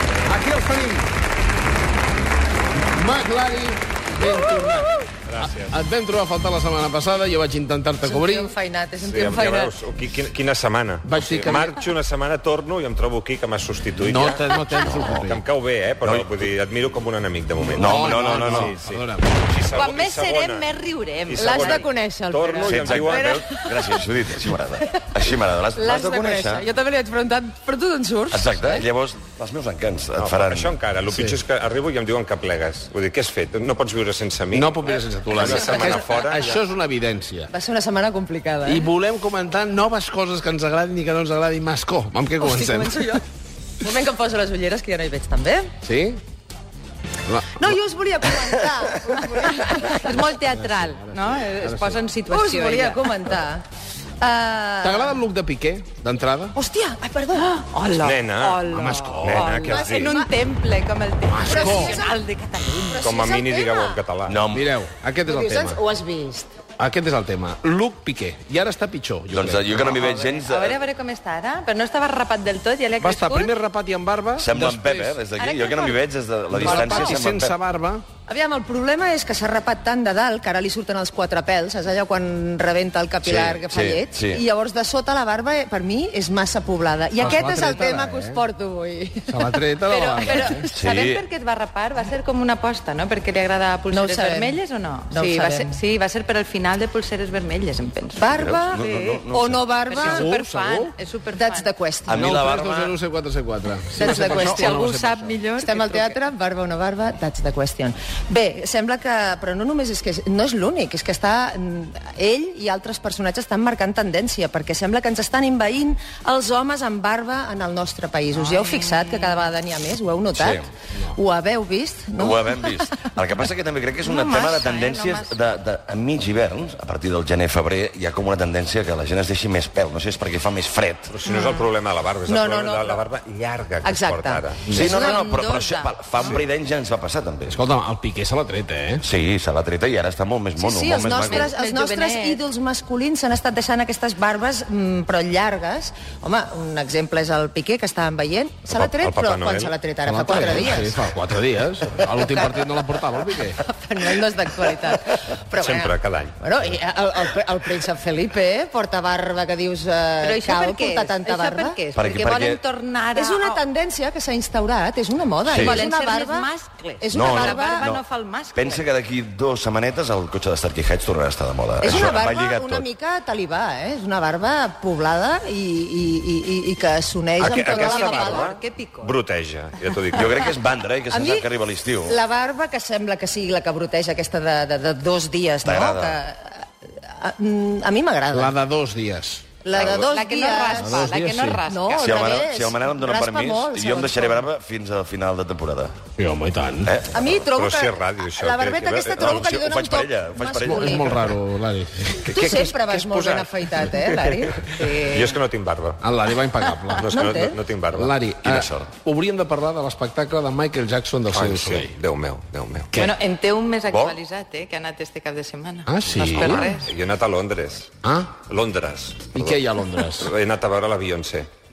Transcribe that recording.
Aquí els tenim. McLaren, ben tornat. Gràcies. Et vam trobar a faltar la setmana passada, jo vaig intentar-te cobrir. Enfainat, és un Sí, tio ja, ja enfainat. veus, qui- qui- quina setmana. Vaig dir que- Marxo una setmana, torno i em trobo aquí, que m'has substituït. No, ja. te, no tens Que em no. cau bé, eh? però no. vull dir, et miro com un enemic, de moment. No, no, no, no, no. Sí, sí. Perdona. I segon- Quan i més segona. serem, més riurem. I L'has segona. de conèixer, el Pere. Torno Sí, i em diuen... Pere. Veus? Gràcies, Judit, així m'agrada. Així m'agrada. L'has L'has de conèixer. Jo també li vaig preguntar, però tu d'on surts? Exacte, llavors Eh? els meus encants et No, faran... Això encara. El pitjor és que arribo i em diuen que plegues. Vull dir, què has fet? No pots viure sense mi? No puc mirar sense tu, Una l'Anna. setmana fora, ja. Això és una evidència. Va ser una setmana complicada, I eh? volem comentar noves coses que ens agradin i que no ens agradin. Mascó, amb què Hosti, comencem? començo jo. Un moment que em poso les ulleres, que ja no hi veig tan bé. Sí? Va. No, jo us volia comentar. És molt teatral, no? Es posa en situació. Ah. Us volia ella. comentar. Uh... T'agrada el look de Piqué, d'entrada? Hòstia, ai, perdó. Hola. Nena, Hola. Mascó. Nena, què has Vas en dit? un temple, com el temple nacional de Catalunya. Com a mínim digueu en català. No, em- Mm. Mireu, aquest és el tema. Ho has vist? Aquest és el tema. Look Piqué. I ara està pitjor, jo doncs crec. jo que no m'hi veig gens... eh, A veure, a veure com està ara. Però no estava rapat del tot, ja l'he Va estar crescut. primer rapat i amb barba, Sembla en Pep, eh, després des Ara d'aquí. que Jo que no m'hi fa- veig des de la rapat i distància. Sembla sense en Pep. barba. Aviam, el problema és que s'ha rapat tant de dalt que ara li surten els quatre pèls, és allò quan rebenta el capilar Sí, que fa sí, lleig, sí. i llavors de sota la barba, eh, per mi, és massa poblada. I Ah, aquest se és l'ha el tret tema ara, que us eh? porto avui. Se l'ha tret a la Però, barba. però eh? Sí. sabem per què es va rapar? Va ser com una aposta, no? Perquè li agrada pulseres sabem. vermelles o no? No ho sí, va ser, sabem. sí, va ser per al final de pulseres vermelles, em penso. Barba No, no, no, no ho o sé. no Però si barba, Segur, és superfan, segur? és superfan. that's the question. A mi la barba- 3207474. Saps de qüestió. Si algú ho sap millor... Estem que al truqui. teatre, barba o no barba, that's the question. Bé, sembla que... Però no només és que... és- No és l'únic, és que està... mm, Ell i altres personatges estan marcant tendència, perquè sembla que ens estan envaint els homes amb barba en el nostre país. Us hi heu fixat que cada vegada n'hi ha més? Ho heu notat? Sí. Ho haveu vist? No? Ho hem vist. El que passa que també crec que és un No tema massa, de eh, no tendències massa. de, de, a mig hivern, a partir del gener-febrer, hi ha com una tendència que la gent es deixi més pèl. No sé, és perquè fa més fred. Però si no és el problema de la barba, és el No, no, problema no, de la no. barba llarga que es Exacte. porta ara. Sí, no, no, no, però, però Grondosa. això, fa- fa un parell d'anys ja ens va passar, també. Escolta'm, el Piqué se l'ha tret, eh? Sí, se l'ha treta i ara està molt més mono, sí, sí, molt els més nostres, maco. els El nostres jovenet. ídols masculins s'han estat deixant aquestes barbes mm, però llargues. Home, un exemple és el Piqué, que estàvem veient. Se El l'ha pa- tret, el Papa però Noel. quan se l'ha tret ara? Se l'ha Fa quatre tret, dies. Sí, fa quatre dies. A l'últim partit no la portava, el Piqué. Papa Noel no és d'actualitat. Però, Sempre, bueno, cada any. Bueno, i el, el, el príncep Felipe eh, porta barba que dius... Eh, Però això cal per què portar és? tanta Això barba? per què és? Perquè- Perquè, perquè volen perquè- tornar a... És una tendència que s'ha instaurat, és una moda. eh? Sí. és Volen una ser més mascles. És una No, no, barba... la barba no fa el mascle. Pensa que d'aquí dues setmanetes el cotxe de Starkey Heights tornarà a estar de moda. És una va barba lligat una tot. mica talibà, eh? És una barba poblada i, i, i, i, i que s'uneix amb Aque- tota la aquesta barba. barba Què pico? broteja, ja t'ho dic. Jo crec que és bandra, eh, que se sap que arriba l'estiu. la barba que sembla que sigui la que broteja aquesta de, de, de dos dies, no? T'agrada? Que, eh, a, mm, a, a mi m'agrada. La de dos dies. La, de dos La que no dies... raspa, la que no raspa. No, Si al el, Manel, revés. si el Manel em dóna Raspa permís, molt, jo em segons deixaré com. barba fins al final de temporada. Sí, home, i tant. Eh? A mi trobo Però que... si és ràdio, això, la que- barbeta que- aquesta no, trobo que si li ho dona faig un per toc ella, ho faig per ella. És masculí. molt raro, l'Ari. Tu sempre vas molt ben afaitat, eh, Lari? Eh, Jo és que no tinc barba. En L'Ari va impecable. No, és No que no, en té? no, no tinc barba. L'Ari, Quina eh, sort. hauríem de parlar de l'espectacle de Michael Jackson del Cirque Ai, du sí, Soleil. Déu meu, Déu meu. Què? Bueno, en té un més actualitzat, eh, que ha anat este cap de setmana. Ah, sí? No és per Ah. res. Jo he anat a Londres. Ah, Londres. i què hi ha a Londres? He anat a veure la Beyoncé.